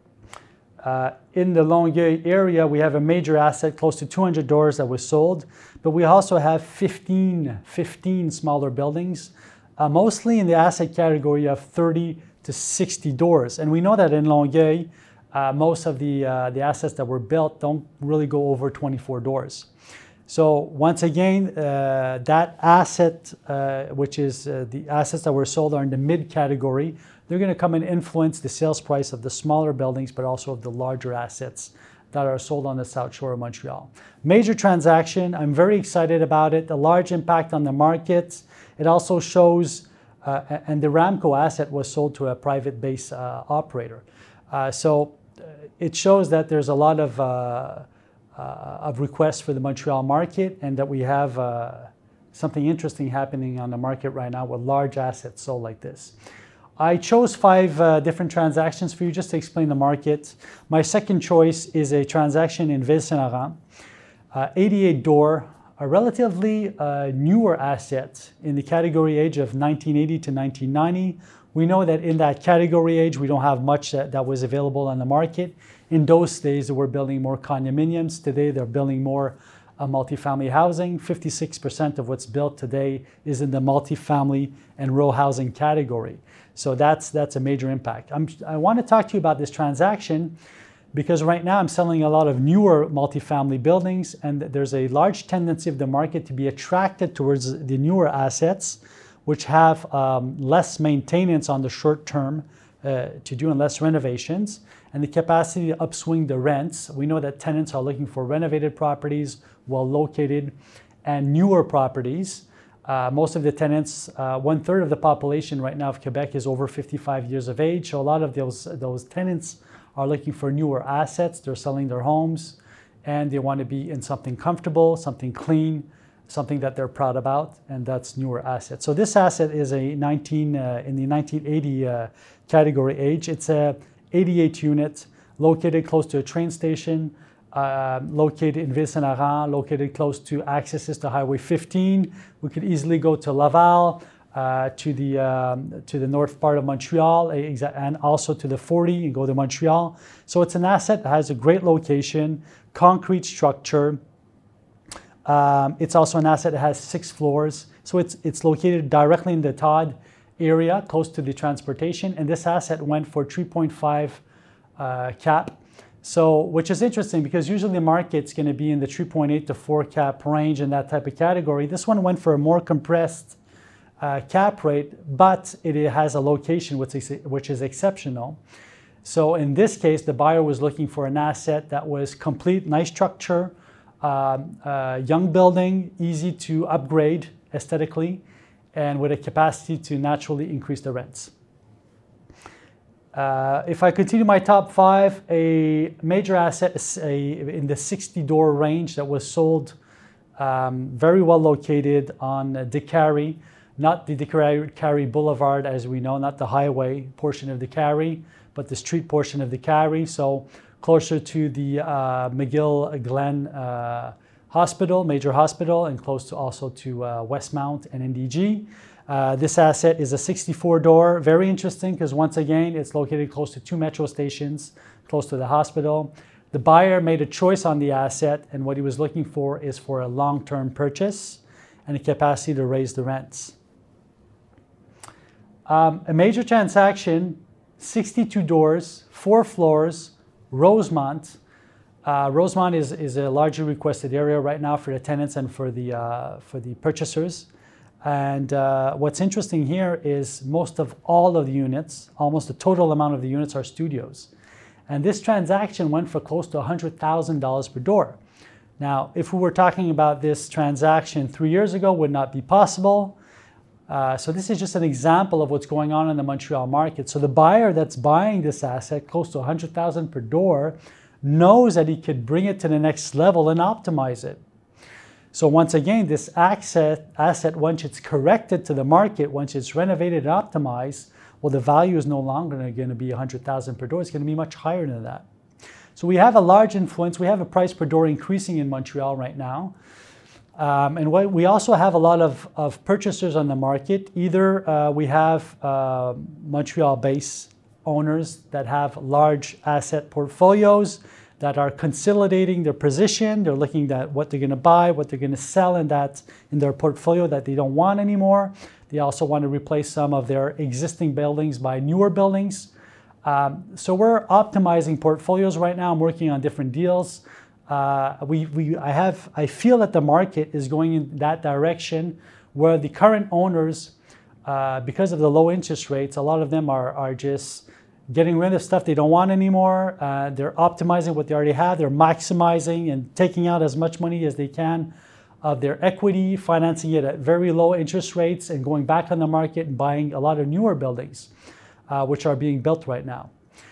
uh, in the Longueuil area, we have a major asset, close to 200 doors that was sold, but we also have 15, 15 smaller buildings, uh, mostly in the asset category of 30 to 60 doors. And we know that in Longueuil, uh, most of the, uh, the assets that were built don't really go over 24 doors. So once again, uh, that asset, uh, which is uh, the assets that were sold are in the mid category, they're going to come and influence the sales price of the smaller buildings, but also of the larger assets that are sold on the South Shore of Montreal. Major transaction, I'm very excited about it. A large impact on the market. It also shows, uh, and the Ramco asset was sold to a private base operator. So it shows that there's a lot of, uh, uh, of requests for the Montreal market and that we have uh, something interesting happening on the market right now with large assets sold like this. I chose five uh, different transactions for you just to explain the market. My second choice is a transaction in Ville-Saint-Laurent, uh, 88 door, a relatively uh, newer asset in the category age of 1980 to 1990 we know that in that category age, we don't have much that, that was available on the market. In those days, they were building more condominiums. Today, they're building more uh, multifamily housing. 56% of what's built today is in the multifamily and row housing category. So that's, that's a major impact. I'm, I want to talk to you about this transaction because right now I'm selling a lot of newer multifamily buildings and there's a large tendency of the market to be attracted towards the newer assets which have um, less maintenance on the short term uh, to do and less renovations, and the capacity to upswing the rents. We know that tenants are looking for renovated properties, well located, and newer properties. Uh, most of the tenants, uh, one third of the population right now of Quebec is over 55 years of age. So a lot of those, those tenants are looking for newer assets. They're selling their homes and they want to be in something comfortable, something clean, something that they're proud about, and that's newer assets. So this asset is a 19 uh, in the 1980 uh, category age. It's a 88 unit located close to a train station, uh, located in Ville-Saint-Laurent, located close to accesses to Highway 15. We could easily go to Laval, uh, to the um, to the north part of Montreal, and also to the 40 and go to Montreal. So it's an asset that has a great location, concrete structure, um, it's also an asset that has six floors. So it's, it's located directly in the TOD area, close to the transportation. And this asset went for 3.5 uh, cap. So, which is interesting because usually the market's going to be in the 3.8 to 4 cap range in that type of category. This one went for a more compressed uh, cap rate, but it has a location which is, which is exceptional. So in this case, the buyer was looking for an asset that was complete, nice structure, uh, young building, easy to upgrade aesthetically, and with a capacity to naturally increase the rents. Uh, if I continue my top five, a major asset is a, in the 60 door range that was sold um, very well located on Décarie, not the Décarie Boulevard as we know, not the highway portion of Décarie, but the street portion of Décarie. So closer to the uh, McGill Glen uh, Hospital, major hospital, and close to also to uh, Westmount and NDG. Uh, this asset is a 64 door, very interesting because once again, it's located close to two metro stations, close to the hospital. The buyer made a choice on the asset and what he was looking for is for a long-term purchase and a capacity to raise the rents. Um, a major transaction, 62 doors, four floors, Rosemont. Uh, Rosemont is, is a largely requested area right now for the tenants and for the, uh, for the purchasers. And uh, what's interesting here is most of all of the units, almost the total amount of the units are studios. And this transaction went for close to $100,000 per door. Now, if we were talking about this transaction three years ago, would not be possible. Uh, so this is just an example of what's going on in the Montreal market. So the buyer that's buying this asset, close to 100,000 per door, knows that he could bring it to the next level and optimize it. So once again, this asset, asset, once it's corrected to the market, once it's renovated and optimized, well, the value is no longer going to be 100,000 per door. It's going to be much higher than that. So we have a large influence. We have a price per door increasing in Montreal right now. Um, and what, we also have a lot of, of purchasers on the market. Either uh, we have uh, Montreal-based owners that have large asset portfolios that are consolidating their position. They're looking at what they're going to buy, what they're going to sell in that in their portfolio that they don't want anymore. They also want to replace some of their existing buildings by newer buildings. Um, so we're optimizing portfolios right now. I'm working on different deals. Uh, we, we, I, have, I feel that the market is going in that direction where the current owners, uh, because of the low interest rates, a lot of them are, are just getting rid of stuff they don't want anymore. Uh, they're optimizing what they already have. They're maximizing and taking out as much money as they can of their equity, financing it at very low interest rates, and going back on the market and buying a lot of newer buildings, uh, which are being built right now.